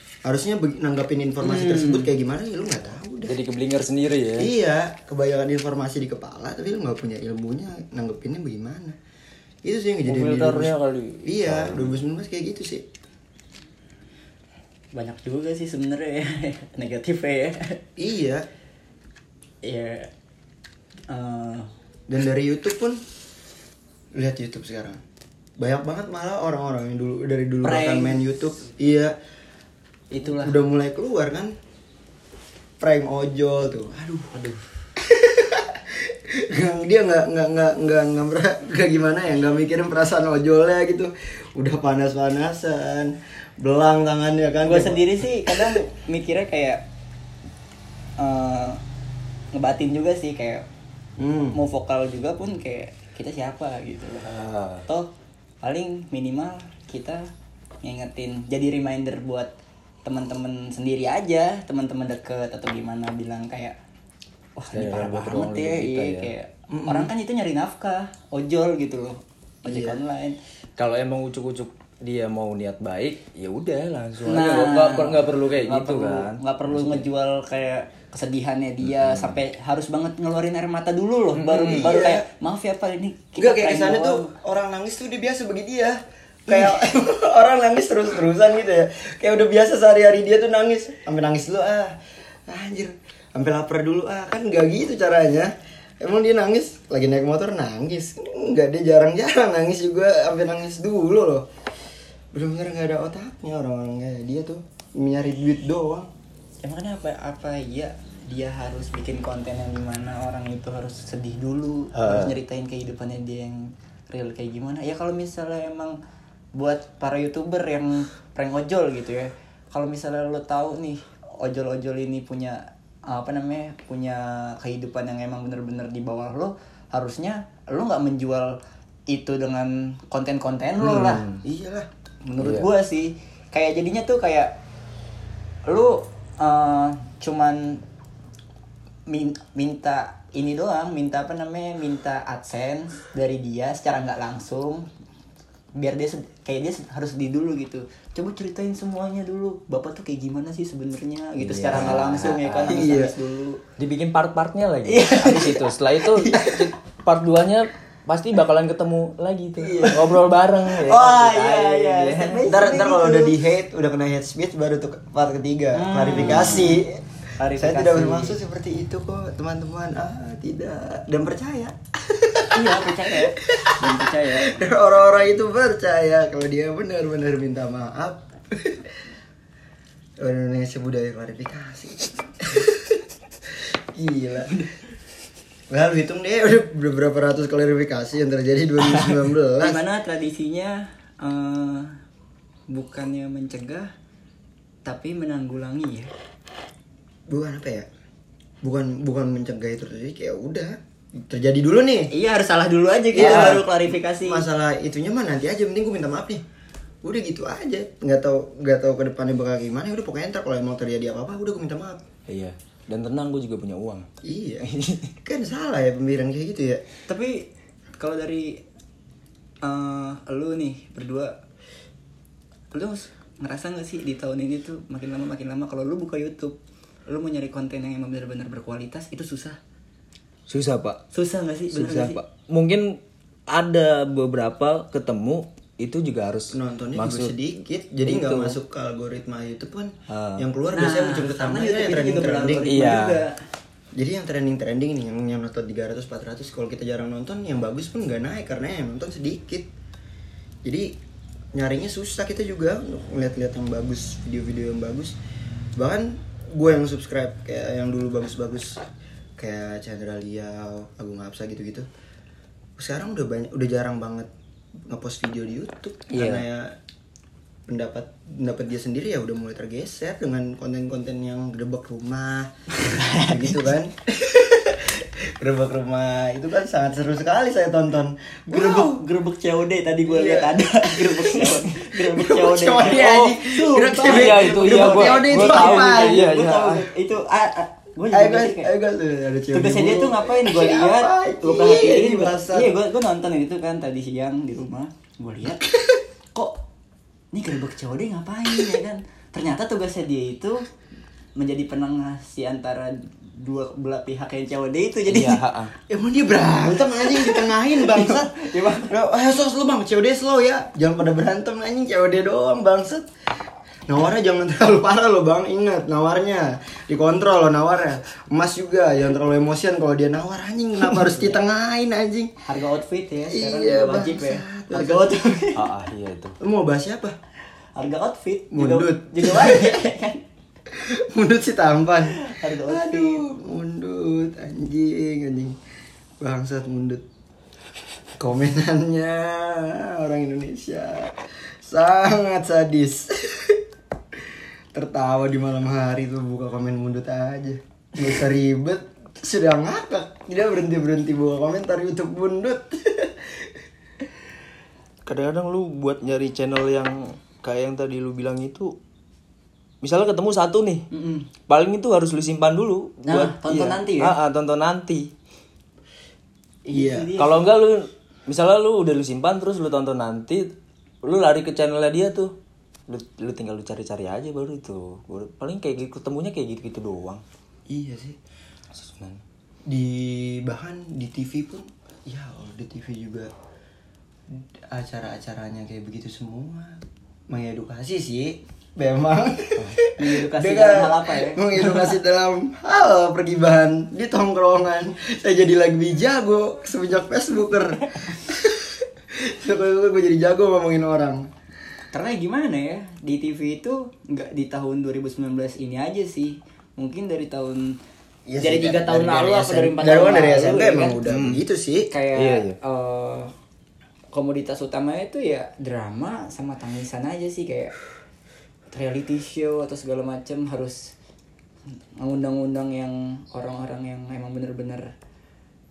Harusnya nanggapin informasi tersebut kayak gimana ya lu nggak tahu dah. Jadi keblinger sendiri ya. Iya, kebanyakan informasi di kepala tapi lu nggak punya ilmunya nanggepinnya bagaimana. Itu sih yang kejadian di Filternya 2000. kali. Iya, 2019 kayak gitu sih. Banyak juga sih sebenarnya ya. Negatifnya ya. Iya, ya eh, dan dari YouTube pun lihat YouTube sekarang. Banyak banget malah orang-orang yang dulu dari dulu Prank. bahkan main YouTube. Iya. Itulah. Udah mulai keluar kan? Prank ojol tuh. Aduh. Aduh. Dia nggak nggak nggak nggak nggak gimana ya nggak mikirin perasaan ojolnya gitu. Udah panas-panasan belang tangannya kan gue sendiri sih kadang mikirnya kayak eh, ngebatin juga sih kayak hmm. mau vokal juga pun kayak kita siapa gitu Ah. toh paling minimal kita ngingetin jadi reminder buat teman-teman sendiri aja teman-teman deket atau gimana bilang kayak wah ini parah banget ya, kita iya ya. kayak orang kan itu nyari nafkah ojol gitu loh ojek Iya. online Kalau emang ucuk-ucuk dia mau niat baik, ya udah langsung Nah, aja. Nggak, nggak, nggak perlu kayak nggak gitu perlu- kan. nggak perlu ngejual kayak kesedihannya dia sampai harus banget ngeluarin air mata dulu loh baru baru iya. kayak maaf ya pak ini Enggak kayak kesannya doang." tuh orang nangis tuh dia biasa bagi dia. Kayak orang nangis terus-terusan gitu ya. Kayak udah biasa sehari-hari dia tuh nangis. Sampai nangis dulu ah. Anjir. Sampai lapar dulu ah. Kan enggak gitu caranya. Emang dia nangis lagi naik motor nangis. Enggak dia jarang-jarang nangis juga sampai nangis dulu loh. Bener-bener nggak ada otaknya orang-orang kayak dia tuh. Nyari duit doang. Emangnya apa apa iya dia harus bikin konten yang di mana orang itu harus sedih dulu? Harus nyeritain kehidupannya dia yang real kayak gimana? Ya kalau misalnya emang buat para youtuber yang prank ojol gitu ya kalau misalnya lo tahu nih ojol-ojol ini punya apa namanya punya kehidupan yang emang bener-bener di bawah lo harusnya lo nggak menjual itu dengan konten-konten lo lah. Iyalah. Menurut Iya. gua sih kayak jadinya tuh kayak lu eh, cuman min- minta ini doang minta apa namanya minta adsense dari dia secara nggak langsung biar dia kayak dia harus di dulu gitu coba ceritain semuanya dulu bapak tuh kayak gimana sih sebenarnya gitu secara nggak langsung ya kan nangis Iya. dulu Dibikin part-partnya lagi. Iya. Habis itu, setelah itu part 2-nya pasti bakalan ketemu lagi tuh. Ngobrol bareng ya. Ceritain, iya, iya. ya. Ntar, ntar kalau udah di hate, udah kena hate speech baru tuh part ketiga klarifikasi. Saya tidak bermaksud seperti itu kok teman-teman. Ah tidak dan percaya. iya percaya dan percaya Dan orang-orang itu percaya kalau dia benar-benar minta maaf. Orang Indonesia budaya klarifikasi. Gila. Well, hitung deh udah beberapa ratus klarifikasi yang terjadi 2019. Di mana tradisinya eh, bukannya mencegah tapi menanggulangi ya. bukan apa ya bukan bukan mencegah itu terjadi kayak udah terjadi dulu nih Iya harus salah dulu aja kita Iya. baru klarifikasi. masalah itunya mah nanti aja penting gue minta maaf nih udah gitu aja nggak tahu nggak tahu ke depannya bakal gimana ya udah pokoknya ntar kalau emang terjadi apa apa udah gue minta maaf Iya. Dan tenang gue juga punya uang. iya kan salah ya pembicaraan kayak gitu ya Tapi kalau dari eh lu nih berdua, lu ngerasa nggak sih di tahun ini tuh makin lama makin lama kalau lu buka YouTube, lu mau nyari konten yang emang benar-benar berkualitas itu susah. Susah, Pak. Susah nggak sih? Bener Susah, nggak sih? Pak. Mungkin ada beberapa ketemu itu juga harus penontonnya maksud juga sedikit jadi nggak masuk ke algoritma YouTube kan Ah. yang keluar Nah, biasanya muncul yang ini trending juga trending Iya. juga. jadi yang trending trending nih yang yang nonton 300 400 kalau kita jarang nonton yang bagus pun nggak naik karena yang nonton sedikit jadi nyarinya susah kita juga untuk ngeliat-liat yang bagus video-video yang bagus bahkan gue yang subscribe kayak yang dulu bagus-bagus kayak Chandra Liao Agung Hapsa gitu-gitu sekarang udah banyak udah jarang banget ngepost video di YouTube Iya. karena ya pendapat pendapat dia sendiri ya udah mulai tergeser dengan konten-konten yang grebek rumah gitu kan grebek rumah itu kan sangat seru sekali saya tonton Gerbek gerbek COD tadi gue Iya. lihat ada gerbek COD. Gerbek COD. COD, Oh. Gerbek COD. Itu, iya, tahu iya, Gua iya. tahu itu ah, ah, gue juga guys kayak, ayo guys ada cewek tugasnya dia tuh ngapain gue lihat gue perhatiin iya gue gue nonton itu kan tadi siang di rumah gue lihat kok ini gerbek COD ngapain ya kan ternyata tugasnya dia itu menjadi penengah si antara dua belah pihak yang COD itu jadi Iya, ha, ha. Emang dia berantem anjing ditengahin bangsat. Iya, Bang. Ayo sos lu bang, COD slow ya. Jangan pada berantem anjing COD doang bangsat. Nawarnya jangan terlalu parah lo bang, ingat nawarnya dikontrol lo nawarnya. Emas juga jangan terlalu emosian kalau dia nawar anjing kenapa harus ditengahin anjing. harga outfit ya sekarang Iya, udah wajib ya harga outfit Ah, ah, iya itu. Lu mau bahas siapa? harga outfit Mundut. juga juga wajib kan Mundut si tampan. harga outfit Aduh, mundut anjing anjing. Bangsat mundut. Komenannya orang Indonesia sangat sadis. Tertawa di malam hari tuh buka komen mundut aja. Gak usah ribet. Sudah ngakak. Tidak berhenti-berhenti buka komentar YouTube mundut. Kadang-kadang lu buat nyari channel yang kayak yang tadi lu bilang itu misalnya ketemu satu nih. Mm-mm. Paling itu harus lu simpan dulu Nah, tonton nanti ya? Ah, ah, tonton nanti. Iya. Itu dia. Kalau enggak lu misalnya lu udah lu simpan terus lu tonton nanti, lu lari ke channelnya dia tuh. Lu, lu tinggal lu cari-cari aja baru itu. Baru- Paling kayak gitu ketemunya kayak gitu-gitu doang. Iya sih. Sebenarnya. di bahkan di TV pun ya di TV juga acara-acaranya kayak begitu semua mengedukasi sih memang Mengedukasi Dengan- dalam hal apa ya? mengedukasi dalam hal pergibahan di tongkrongan saya jadi lebih jago semenjak Facebooker Semenjak gue jadi jago ngomongin orang Karena gimana ya di TV itu nggak di tahun 2019 ini aja sih. Mungkin dari tahun Iya dari tiga tahun lalu apa dari empat dari, tahun dari lalu SMP ya emang kan? udah begitu sih. Kayak Iya, iya. eh, komoditas utamanya itu ya drama sama tangisan aja sih kayak reality show atau segala macam harus mengundang-undang yang orang-orang yang emang bener-bener